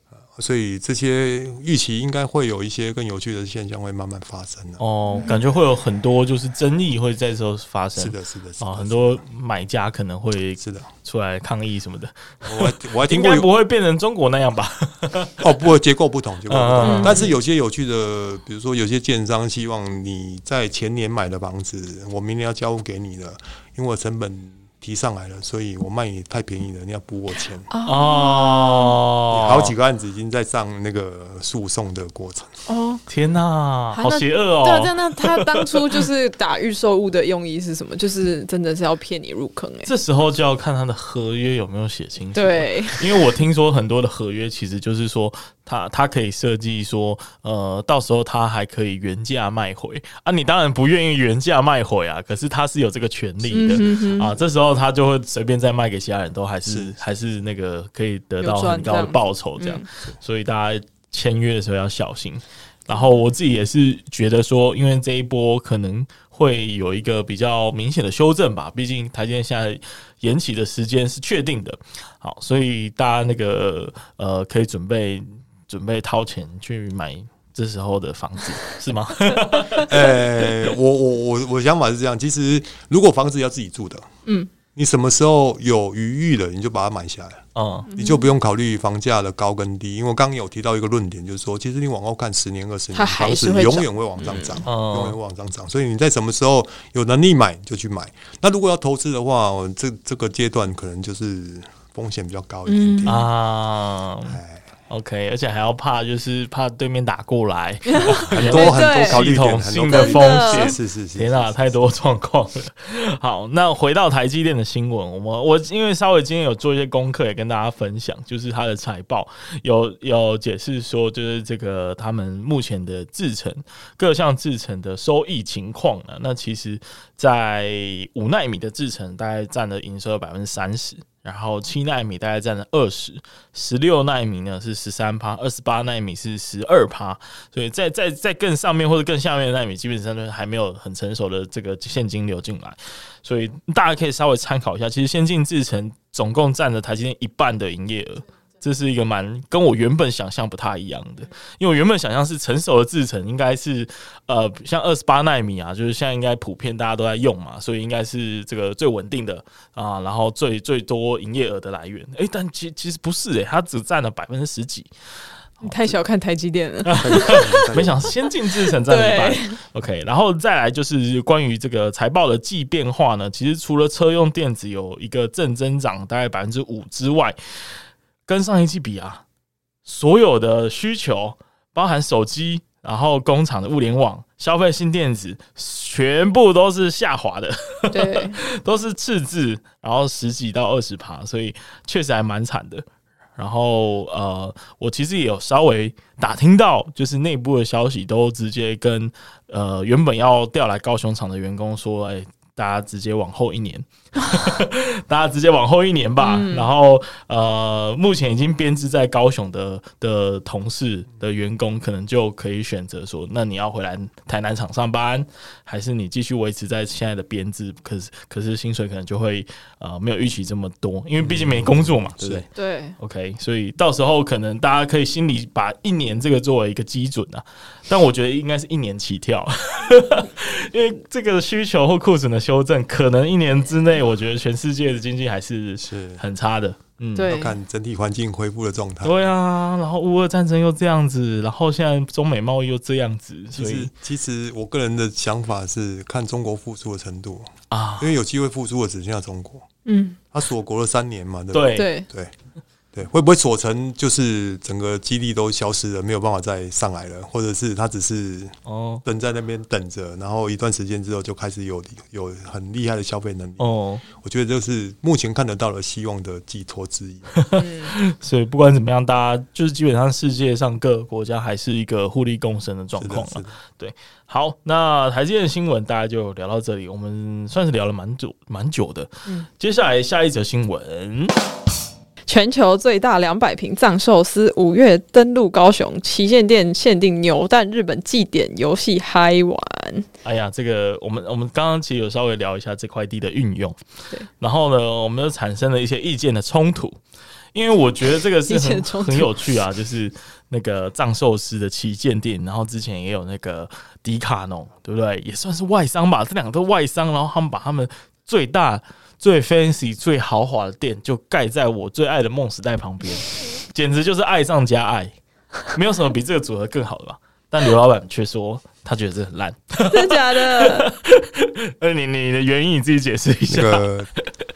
所以这些预期应该会有一些更有趣的现象会慢慢发生啊的、哦，感觉会有很多就是争议会在这时候发生。是的，是的，是的，啊，很多买家可能会是的。出来抗议什么的，我还我还听应过该有不会变成中国那样吧？ 哦，不，结构不同，结构不嗯嗯同嗯。但是有些有趣的，比如说有些建商希望你在前年买的房子，我明年要交付给你了，因为我成本提上来了，所以我卖你太便宜了，你要补我钱。哦，好几个案子已经在上那个诉讼的过程。哦，天哪，那好邪恶对啊，这哦！样那他当初就是打预售物的用意是什么？就是真的是要骗你入坑哎、这时候就要看他的合约有没有写清楚。，对，因为我听说很多的合约其实就是说，他他可以设计说，呃，到时候他还可以原价卖回啊。你当然不愿意原价卖回啊，可是他是有这个权利的、啊。这时候他就会随便再卖给其他人都还是还是那个可以得到有赚很高的这样报酬这样。所以大家签约的时候要小心。然后我自己也是觉得说，因为这一波可能会有一个比较明显的修正吧，毕竟台积电现在延期的时间是确定的，好，所以大家那个呃，可以准备准备掏钱去买这时候的房子，是吗？ 呃、我我我我想法是这样，其实如果房子要自己住的，嗯，你什么时候有余裕了，你就把它买下来。嗯你就不用考虑房价的高跟低，因为我刚刚有提到一个论点，就是说，其实你往后看十年、二十它年，还房是子会涨永远会往上涨，嗯哦永远会往上涨。所以你在什么时候有能力买就去买。那如果要投资的话，哦这这个阶段可能就是风险比较高一点点。啊哎， ，OK，而且还要怕就是怕对面打过来，很多很对多考虑系统点，很多性考的虑风点真险的。是是是，天啊，是太多状况了。好，那回到台积电的新闻，我们我因为稍微今天有做一些功课，也跟大家分享，就是它的财报有有解释说，就是这个他们目前的制程各项制程的收益情况啊呢。那其实，在五纳米的制程大概占了营收百分之三十，然后七纳米大概占了二十，十六纳米呢是十三趴，二十八纳米是十二趴，所以在在在更上面或者更下面的纳米，基本上就是还没有很成熟的这个现金流进来，所以大家可以稍微参考一下。其实先进制程总共占了台积电一半的营业额，这是一个蛮跟我原本想象不太一样的，因为我原本想象是成熟的制程应该是呃像二十八纳米啊，就是现在应该普遍大家都在用嘛，所以应该是这个最稳定的啊，然后最最多营业额的来源。诶，但其其实不是诶、它只占了百分之十几，你太小看台积电 了。没想到先进制程占了一半。OK，然后再来就是关于这个财报的季变化呢，其实除了车用电子有一个正增长大概百分之五之外，跟上一季比啊，所有的需求包含手机，然后工厂的物联网、消费性电子，全部都是下滑的。对，都是赤字，然后十几到二十趴，所以确实还蛮惨的。然后呃，我其实也有稍微打听到，就是内部的消息都直接跟呃原本要调来高雄厂的员工说，哎、大家直接往后一年， 大家直接往后一年吧。然后呃，目前已经编制在高雄的的同事的员工，可能就可以选择说，那你要回来台南厂上班，还是你继续维持在现在的编制？可是可是薪水可能就会呃没有预期这么多，因为毕竟没工作嘛，对不对嗯是？对， OK，所以到时候可能大家可以心里把一年这个作为一个基准啊，但我觉得应该是一年起跳， 因为这个需求或库存的修正，可能一年之内，我觉得全世界的经济还是是很差的。嗯，对要看整体环境恢复的状态。对啊，然后乌俄战争又这样子，然后现在中美贸易又这样子，其所以实，其实我个人的想法是看中国复苏的程度，啊，因为有机会复苏的只剩下中国，嗯，它锁国了三年嘛，对不对对，对对，会不会锁成就是整个基地都消失了，没有办法再上来了，或者是它只是哦等在那边等着，然后一段时间之后就开始有有很厉害的消费能力？哦，我觉得这是目前看得到的希望的寄托之一。所以不管怎么样，大家就是基本上世界上各个国家还是一个互利共生的状是况的，了是。的，好，那台积电新闻大家就聊到这里，我们算是聊了蛮久蛮久的。嗯接下来下一则新闻，全球最大两百平藏寿司五月登陆高雄，旗舰店限定扭蛋日本祭典游戏嗨玩。哎呀，这个我们我们刚刚其实有稍微聊一下这块地的运用对，然后呢，我们就产生了一些意见的冲突，因为我觉得这个是意见很的冲突很有趣啊，就是那个藏寿司的旗舰店，然后之前也有那个迪卡侬，对不对？也算是外商吧，这两个都外商，然后他们把他们最大、最 fancy、最豪华的店就盖在我最爱的梦时代旁边，简直就是爱上加爱，没有什么比这个组合更好的吧？但刘老板却说他觉得这很烂。真的假的？呃，你你的原因你自己解释一下那。个